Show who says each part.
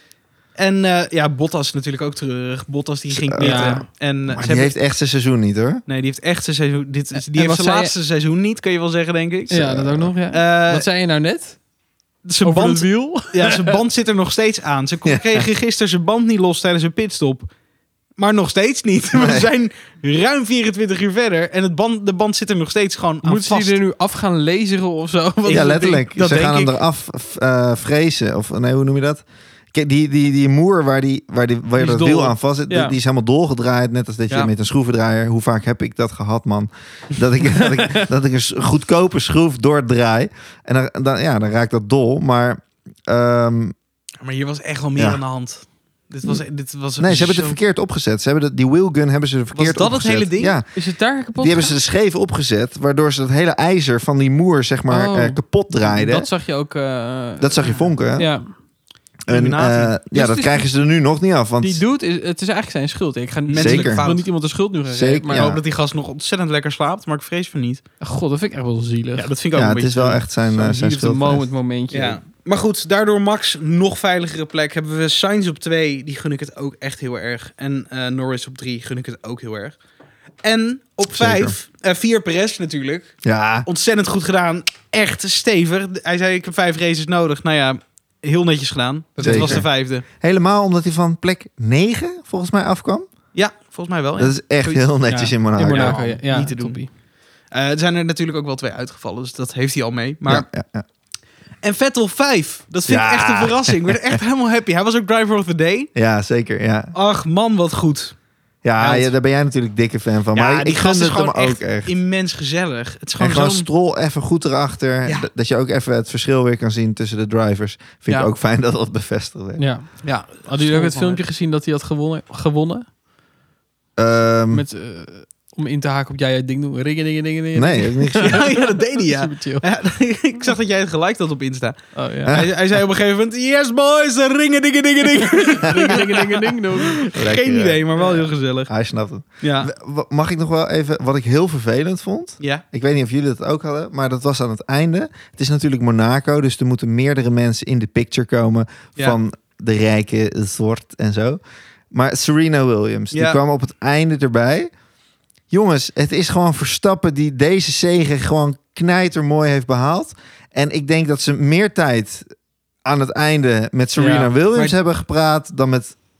Speaker 1: En eh, ja, Bottas natuurlijk ook terug. Bottas die ging
Speaker 2: Zo.
Speaker 1: pitten.
Speaker 3: Ja.
Speaker 1: En, eh, ze
Speaker 2: Maar die
Speaker 1: hebben-
Speaker 2: heeft echt zijn seizoen niet hoor.
Speaker 1: Nee, die heeft echt zijn seizoen... Dit, is- die
Speaker 3: en
Speaker 1: heeft
Speaker 3: wat
Speaker 1: zijn
Speaker 3: zei
Speaker 1: laatste seizoen niet, kun je wel zeggen, denk ik.
Speaker 3: Ja, dat ook nog. Ja.
Speaker 1: Eh,
Speaker 3: Wat zei je nou net?
Speaker 1: zijn
Speaker 3: Over
Speaker 1: band
Speaker 3: het wiel?
Speaker 1: Ja, zijn band zit er nog steeds aan. Ze
Speaker 2: Ja.
Speaker 1: kon- kregen gisteren zijn band niet los tijdens een pitstop. Maar nog steeds niet. We
Speaker 2: Nee.
Speaker 1: zijn ruim 24 uur verder en het band, de band zit er nog steeds gewoon aan
Speaker 3: Moeten
Speaker 1: vast.
Speaker 3: ze die er nu af gaan laseren of zo? Wat is
Speaker 2: ja,
Speaker 3: het
Speaker 2: letterlijk.
Speaker 3: ding? Dat
Speaker 2: Ze
Speaker 3: denk
Speaker 2: gaan hem
Speaker 3: ik.
Speaker 2: eraf f- eh, vrezen. Of nee, hoe noem je dat? Kijk, die, die, die moer waar, die, waar, die, waar
Speaker 3: Die is
Speaker 2: dat
Speaker 3: dol.
Speaker 2: wiel aan vast zit, die-
Speaker 3: Ja.
Speaker 2: die, is helemaal dolgedraaid. Net als dat je
Speaker 1: Ja.
Speaker 2: met een schroevendraaier... Hoe vaak heb ik dat gehad, man? Dat ik, dat ik, dat ik een s- goedkope schroef doordraai. En dan, dan, ja, dan raakt dat dol. Maar ehm,
Speaker 1: Maar hier was echt wel meer
Speaker 2: Ja.
Speaker 1: aan de hand. Dit was, dit was
Speaker 2: nee, ze hebben het
Speaker 1: zo-
Speaker 2: verkeerd opgezet. Ze hebben de, die wheelgun hebben ze verkeerd
Speaker 1: dat het
Speaker 2: opgezet.
Speaker 1: hele ding?
Speaker 2: Ja.
Speaker 3: Is het daar kapot?
Speaker 2: Die hebben ze scheef opgezet, waardoor ze dat hele ijzer van die moer zeg maar
Speaker 3: Oh.
Speaker 2: eh, kapot draaiden.
Speaker 3: Dat
Speaker 2: Dat,
Speaker 3: zag je ook. eh,
Speaker 2: zag je vonken. hè?
Speaker 3: Ja.
Speaker 2: En, eh,
Speaker 1: Illuminati.
Speaker 2: ja,
Speaker 3: Dus
Speaker 2: dat
Speaker 3: die-
Speaker 2: krijgen ze er nu nog niet af. Want
Speaker 3: Die dude, is, het is eigenlijk zijn schuld. Ik ga
Speaker 1: Menselijke
Speaker 3: menselijk, ik wil
Speaker 1: fout.
Speaker 3: niet iemand de schuld nu gaan
Speaker 2: Zeker,
Speaker 3: geven. Maar
Speaker 1: Ik
Speaker 2: ja.
Speaker 1: hoop dat die gast nog ontzettend lekker slaapt, maar ik vrees van niet.
Speaker 3: god, dat vind ik echt wel zielig.
Speaker 1: Ja, dat vind ik ook
Speaker 2: ja,
Speaker 1: een
Speaker 2: het
Speaker 1: beetje...
Speaker 2: is wel echt zijn, eh, zijn
Speaker 3: Zo'n heat of the
Speaker 2: schuld.
Speaker 3: moment
Speaker 2: geweest.
Speaker 3: momentje.
Speaker 1: Ja. Maar goed, daardoor Max nog veiligere plek. Hebben we Sainz op 2, die gun ik het ook echt heel erg. En eh, Norris op 3 gun ik het ook heel erg. En op
Speaker 2: Zeker.
Speaker 1: 5, 4 Perez natuurlijk.
Speaker 2: Ja,
Speaker 1: ontzettend goed gedaan. Echt stevig. Hij zei, ik heb vijf races nodig. Nou ja, heel netjes gedaan. Dit
Speaker 2: Zeker.
Speaker 1: was de vijfde.
Speaker 2: helemaal omdat hij van plek 9 volgens mij afkwam.
Speaker 1: Ja, volgens mij wel. Oh ja.
Speaker 2: Dat is echt
Speaker 1: Zoiets.
Speaker 2: heel netjes
Speaker 3: Ja,
Speaker 2: in Monaco.
Speaker 3: In Monaco,
Speaker 1: Ja,
Speaker 3: ja. ja,
Speaker 1: niet te doen.
Speaker 3: toppie.
Speaker 1: Eh, er zijn er natuurlijk ook wel twee uitgevallen. Dus dat heeft hij al mee. Maar...
Speaker 2: Ja, ja, ja.
Speaker 1: En Vettel vijf. Dat vind
Speaker 2: Ja.
Speaker 1: ik echt een verrassing. Ik werd echt helemaal happy. Hij was ook driver of the day.
Speaker 2: Ja, zeker. Ja.
Speaker 1: Ach man, wat goed.
Speaker 2: Ja,
Speaker 1: Held.
Speaker 2: ja, daar ben jij natuurlijk dikke fan van.
Speaker 1: Ja,
Speaker 2: maar ik-
Speaker 1: die
Speaker 2: ik gun
Speaker 1: gast is
Speaker 2: het hem
Speaker 1: gewoon
Speaker 2: ook
Speaker 1: echt
Speaker 2: echt.
Speaker 1: Immens gezellig. Het is
Speaker 2: En
Speaker 1: gewoon,
Speaker 2: gewoon
Speaker 1: zo'n...
Speaker 2: strol even goed erachter.
Speaker 1: Ja.
Speaker 2: D- Dat je ook even het verschil weer kan zien tussen de drivers. Vind
Speaker 1: Ja.
Speaker 2: ik ook fijn dat dat bevestigd werd.
Speaker 3: Ja.
Speaker 1: Ja,
Speaker 3: Hadden jullie ook het filmpje gezien dat hij had gewonnen? gewonnen?
Speaker 2: Ehm,
Speaker 3: Met, eh, om in te haken op jij het ding doen. Ringen, dingen, dingen, dingen.
Speaker 2: nee, heb ik niet gezien.
Speaker 1: Ja, ja, dat deed hij ja.
Speaker 3: Super chill.
Speaker 1: Ja, ik zag dat jij het gelijk had op Insta.
Speaker 3: Oh, ja.
Speaker 1: Hij, hij zei op een gegeven moment... Yes boys, ringen dingen dingen dingen.
Speaker 3: Ringen, dingen, dingen, dingen doen.
Speaker 2: Lekker,
Speaker 1: Geen
Speaker 2: hè?
Speaker 1: idee, maar wel heel gezellig.
Speaker 2: Hij snapt het.
Speaker 1: Ja.
Speaker 2: W- w- Mag ik nog wel even, wat ik heel vervelend vond?
Speaker 1: Ja.
Speaker 2: Ik weet niet of jullie dat ook hadden, maar dat was aan het einde. Het is natuurlijk Monaco, dus er moeten meerdere mensen in de picture komen
Speaker 1: Ja.
Speaker 2: van de rijke soort en zo. Maar Serena Williams, die
Speaker 1: Ja.
Speaker 2: kwam op het einde erbij. Jongens, het is gewoon Verstappen die deze zegen gewoon knijtermooi heeft behaald. En ik denk dat ze meer tijd aan het einde met Serena
Speaker 3: Ja,
Speaker 2: Williams
Speaker 1: maar-
Speaker 2: hebben gepraat dan met